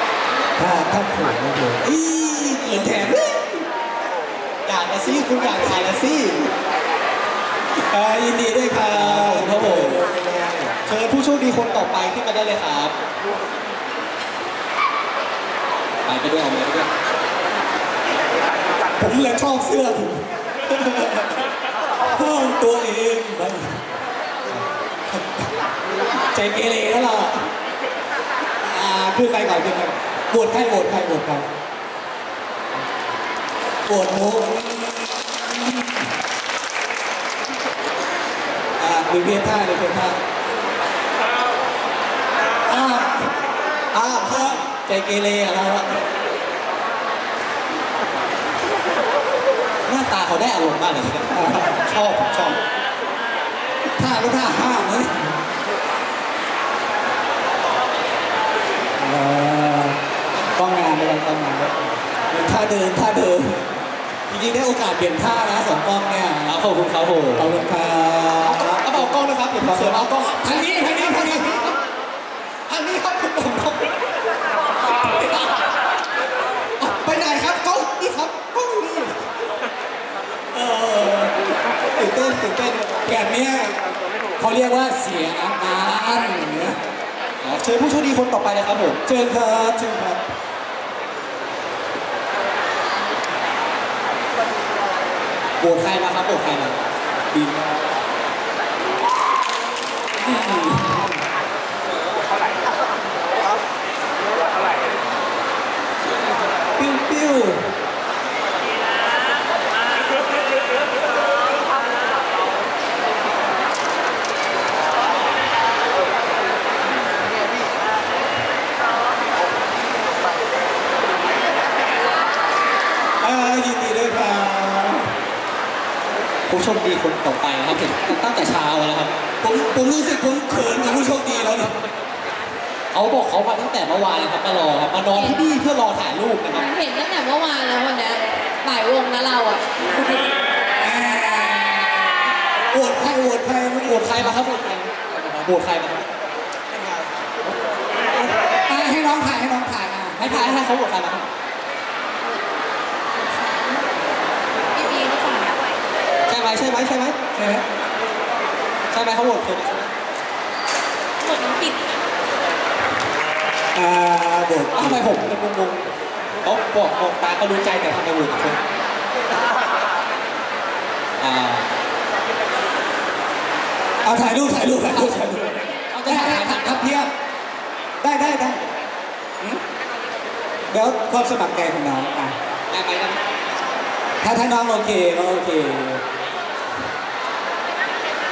ถ้าถ้าผูกนะเดี๋ยวอีเกินแถมเลย อยากนะ ซี่คุณอยากถ่ายนะซี่อ่ายินดีด้วยครับครับผมเชิญผู้โชคดีคนต่อไปขึ้นมาได้เลยครับ ไปไปด้วยเอาไปด้วยผมเลยชอบเสื้อผมห้องตัวเองใจเกเรแล้วล่ะอ่าขึ้นไปก่อนขึ้นไปโหวตใครโหวตใครโหวตใครโหวตโม อ่าดูเพียนท่าดูเพียนท่าอ้าวอ้าวเพิ่มใจเกเรอะเราอะหน้าตาเขาได้อารมณ์มากเลยนะชอบชอบท่าก็ท่าห้ามเลยเอ่อกล้องงานด้วยต้องงานด้วยท่าเดินท่าเดิน ริงๆได้โอกาสเปลี่ยนท่านะสองกล้องเนี่ยครับขอบคุณครับผมขอบคุณครับกระเป๋ากล้องนะครับเดี๋ยวผมเสิร์ฟเอากล้องทางนี้ทางนี้ทางนี้อันนี้ครับคุณผมครับไปไหนครับกล้องนี่ครับกล้องอยู่นี่เออตื่นเต้นตื่นเต้นแบบเนี้ยเขาเรียกว่าเสียอาการอย่างเงี้ยอ๋อเชิญผู้โชคดีคนต่อไปเลยครับผมเชิญครับเชิญครับ โหวตใครมาครับโหวตใครมาบินาก ปิ้วปิ้ว เอ่อยินดีด้วยครับ ผู้โชคดีคนต่อไปนะครับเห็นตั้งแต่เช้าแล้วครับ ผมผมรู้สึกผมเขินกับผู้โชคดีแล้วเนี่ยเขาบอกเขามาตั้งแต่เมื่อวานเลยครับมารอครับมานอนที่นี่เพื่อรอถ่ายรูปนะครับเห็นตั้งแต่เมื่อวานแล้ววันเนี้ยบ่ายวงแล้วเราอะโหวตใครโหวตใครมันโหโหววตตใคใครรมาครับโหวตใครโหวตใครมาครับอะให้น้องถ่ายให้น้องถ่ายอะให้ถ่ายให้เขาโหวตใครมาครับพี่บีหรือเปล่าใช่ไหมใช่ไหมใช่ไหมใช่ไหมใช่ไหมเขาโหวตเธอใช่ไหมกดมันปิดอ่าโหวตอ้าวทำไมผมเป็นงงๆเขาบอกบอกตาเขารู้ใจแต่ทำไมโหวตกับเธออ่าเอาถ่ายรูปถ่ายรูปถ่ายรูปถ่ายรูปเอาจะได้ถ่ายได้ถ่ายทับเทียบได้ได้ได้เดี๋ยวความสมัครใจของน้องอะได้ไหมได้ไหมถ้าถ้าน้องโอเคก็โอเค